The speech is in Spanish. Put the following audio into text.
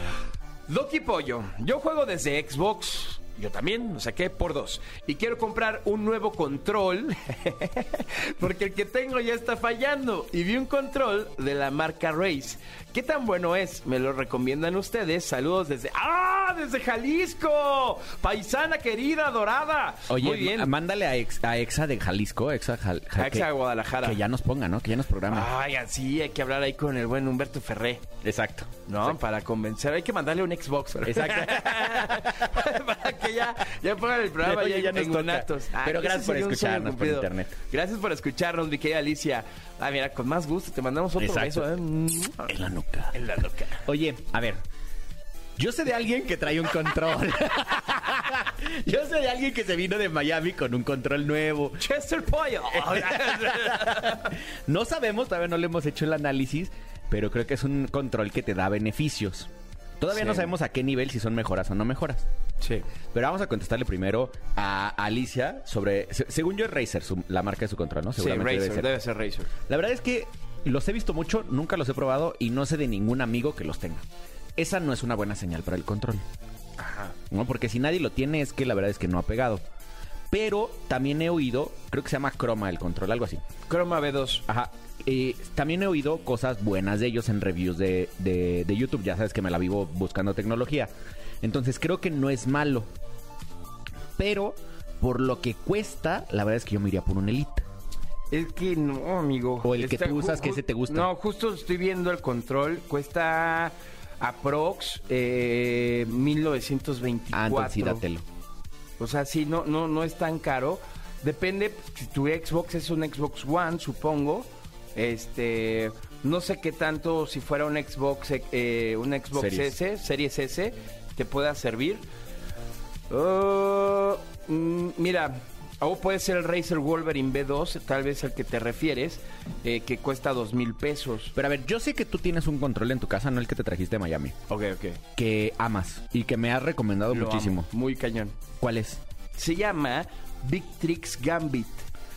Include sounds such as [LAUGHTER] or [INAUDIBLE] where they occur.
Doc y Pollo, yo juego desde Xbox. Yo también, lo saqué por dos. Y quiero comprar un nuevo control. [LAUGHS] porque el que tengo ya está fallando. Y vi un control de la marca Race. ¿Qué tan bueno es? Me lo recomiendan ustedes. Saludos desde. ¡Ah! Desde Jalisco. Paisana querida, dorada. Oye, Muy bien. mándale a, Ex- a Exa de Jalisco, Exa, Jal- A Exa que- de Guadalajara. Que ya nos ponga, ¿no? Que ya nos programa. Ay, así hay que hablar ahí con el buen Humberto Ferré. Exacto. ¿No? Para convencer. Hay que mandarle un Xbox. Exacto. [LAUGHS] Para que [LAUGHS] ya, ya pongan el programa ya, ya en nos toca. Guanatos. Pero gracias por escucharnos por internet. Gracias por escucharnos, mi querida Alicia. Ah, mira, con más gusto te mandamos otro Exacto. beso. ¿eh? En la nuca. En la loca. Oye, a ver. Yo sé de alguien que trae un control. [LAUGHS] Yo sé de alguien que se vino de Miami con un control nuevo. Chester Pollo. [LAUGHS] No sabemos, todavía no le hemos hecho el análisis, pero creo que es un control que te da beneficios. Todavía Sí. no sabemos a qué nivel, si son mejoras o no mejoras. Sí. Pero vamos a contestarle primero a Alicia sobre. se- según yo, es Razer, su- la marca de su control, ¿no? Sí, Seguramente Razer, debe ser. debe ser Razer. La verdad es que los he visto mucho, nunca los he probado y no sé de ningún amigo que los tenga. Esa no es una buena señal para el control. ¿no? Porque si nadie lo tiene es que la verdad es que no ha pegado. Pero también he oído, creo que se llama Chroma el control, algo así. Chroma B2. Ajá. Eh, también he oído cosas buenas de ellos en reviews de, de- de YouTube. Ya sabes que me la vivo buscando tecnología. Entonces creo que no es malo. Pero por lo que cuesta, la verdad es que yo me iría por un Elite. Es que no, amigo. O el que tú usas, que ese te gusta. No, justo estoy viendo el control. Cuesta aprox eh, 1924. Ah, entonces sí, dátelo. O sea, sí, no, no, no es tan caro. Depende, si tu Xbox es un Xbox One, supongo. Este, no sé qué tanto, si fuera un Xbox, eh, un Xbox Series. S, Series S, te pueda servir. Uh, mm, mira, o puede ser el Razer Wolverine B2, tal vez el que te refieres, eh, que cuesta dos mil pesos. Pero a ver, yo sé que tú tienes un control en tu casa, no el que te trajiste de Miami, Ok, ok. que amas y que me has recomendado Lo muchísimo. amo, muy cañón. ¿Cuál es? Se llama Big Tricks Gambit.